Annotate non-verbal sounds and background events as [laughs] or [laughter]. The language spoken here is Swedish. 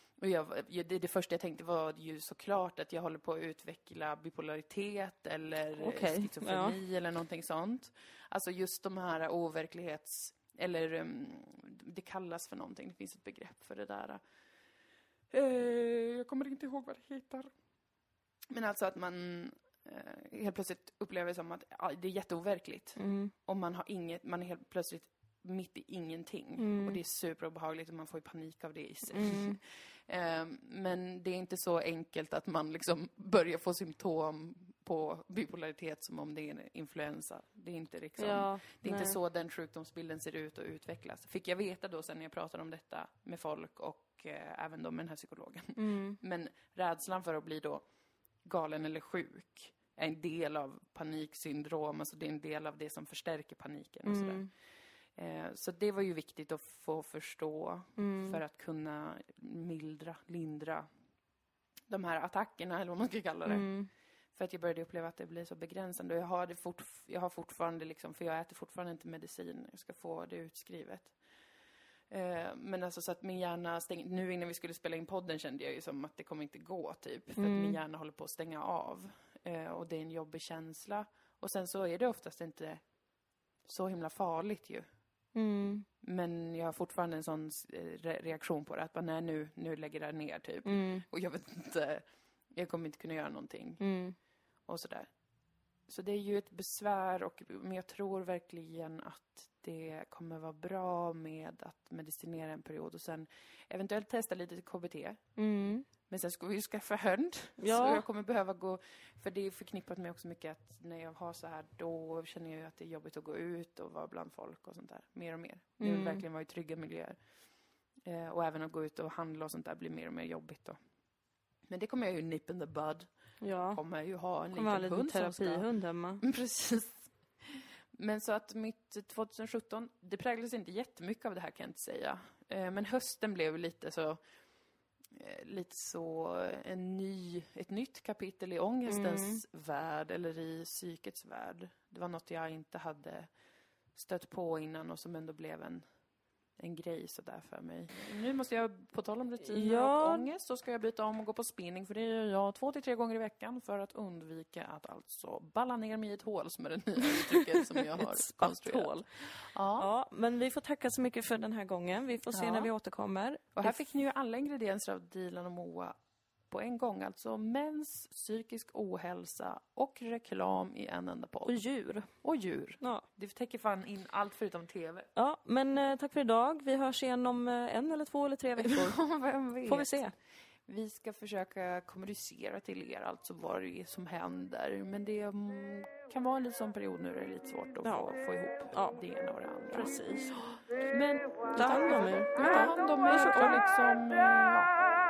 Och jag, jag, det, det första jag tänkte var ju såklart att jag håller på att utveckla bipolaritet eller Okej, schizofreni eller någonting sånt. Alltså just de här overklighets... Eller um, det kallas för någonting, det finns ett begrepp för det där. Eh, jag kommer inte ihåg vad det heter. Men alltså att man eh, helt plötsligt upplever det som att ja, det är jätteoverkligt. Mm. Och man har inget, man är helt plötsligt mitt i ingenting. Mm. Och det är superobehagligt och man får ju panik av det i sig. [laughs] Eh, men det är inte så enkelt att man liksom börjar få symptom på bipolaritet som om det är en influensa. Det är inte liksom... Ja, Det är inte nej. så den sjukdomsbilden ser ut och utvecklas. Fick jag veta då sen när jag pratade om detta med folk och eh, även då med den här psykologen. Mm. Men rädslan för att bli då galen eller sjuk är en del av paniksyndrom, alltså det är en del av det som förstärker paniken och sådär. Mm. Eh, så det var ju viktigt att få förstå Mm. för att kunna mildra, lindra de här attackerna eller vad man ska kalla det. Mm. För att jag började uppleva att det blir så begränsande. Och jag har, det fortf- jag har fortfarande liksom, för jag äter fortfarande inte medicin. Jag ska få det utskrivet. Eh, men alltså så att min hjärna stäng- nu innan vi skulle spela in podden kände jag ju som att det kommer inte gå typ. För att min hjärna håller på att stänga av. Eh, och det är en jobbig känsla. Och sen så är det oftast inte så himla farligt ju. Mm. Men jag har fortfarande en sån eh, re- reaktion på det. Att bara, nej nu, nu lägger det här ner typ. Mm. Och jag vet inte, jag kommer inte kunna göra någonting Mm. och sådär. Så det är ju ett besvär, och, men jag tror verkligen att det kommer vara bra med att medicinera en period och sen eventuellt testa lite KBT. Mm. Men sen ska vi ju skaffa hund. Ja. Så jag kommer behöva gå, för det är förknippat med också mycket att när jag har så här då känner jag ju att det är jobbigt att gå ut och vara bland folk och sånt där. Mer och mer. Jag vill Mm. verkligen vara i trygga miljöer. Eh, och även att gå ut och handla och sånt där blir mer och mer jobbigt då. Men det kommer jag ju nip in the bud Ja, kommer ju ha en kommer ha en liten liten hund som ska... terapihund hemma. Mm, Precis. Men så att mitt 2017, det präglades inte jättemycket av det här kan jag inte säga. Eh, Men hösten blev lite så, eh, lite så eh, en ny, ett nytt kapitel i ångestens värld, eller i psykets värld. Det var något jag inte hade stött på innan och som ändå blev en, en grej sådär för mig. Nu måste jag, på tal om rutiner Ja. och ångest, så ska jag byta om och gå på spinning för det gör jag två till tre gånger i veckan för att undvika att alltså balla ner mig i ett hål som är det nya uttrycket som jag har Ett konstruerat. spatthål. Ja. Ja, men vi får tacka så mycket för den här gången. Vi får se Ja. när vi återkommer. Och här fick ni ju alla ingredienser av Dilan och Moa på en gång, alltså mens, psykisk ohälsa och reklam i en enda Och podd. djur. Och djur. Ja. Det täcker fan in allt förutom TV. ja, men eh, tack för idag. Vi hörs igen om eh, en eller två eller [laughs] tre veckor. Vem vet? Får vi se. Vi ska försöka kommunicera till er alltså vad det är som händer. Men det mm, kan vara en liten sån period nu där det är lite svårt att Ja. få, få ihop Ja. det ena och det andra. Precis. Men Ta hand om er. ta hand om er och liksom, eh, ja,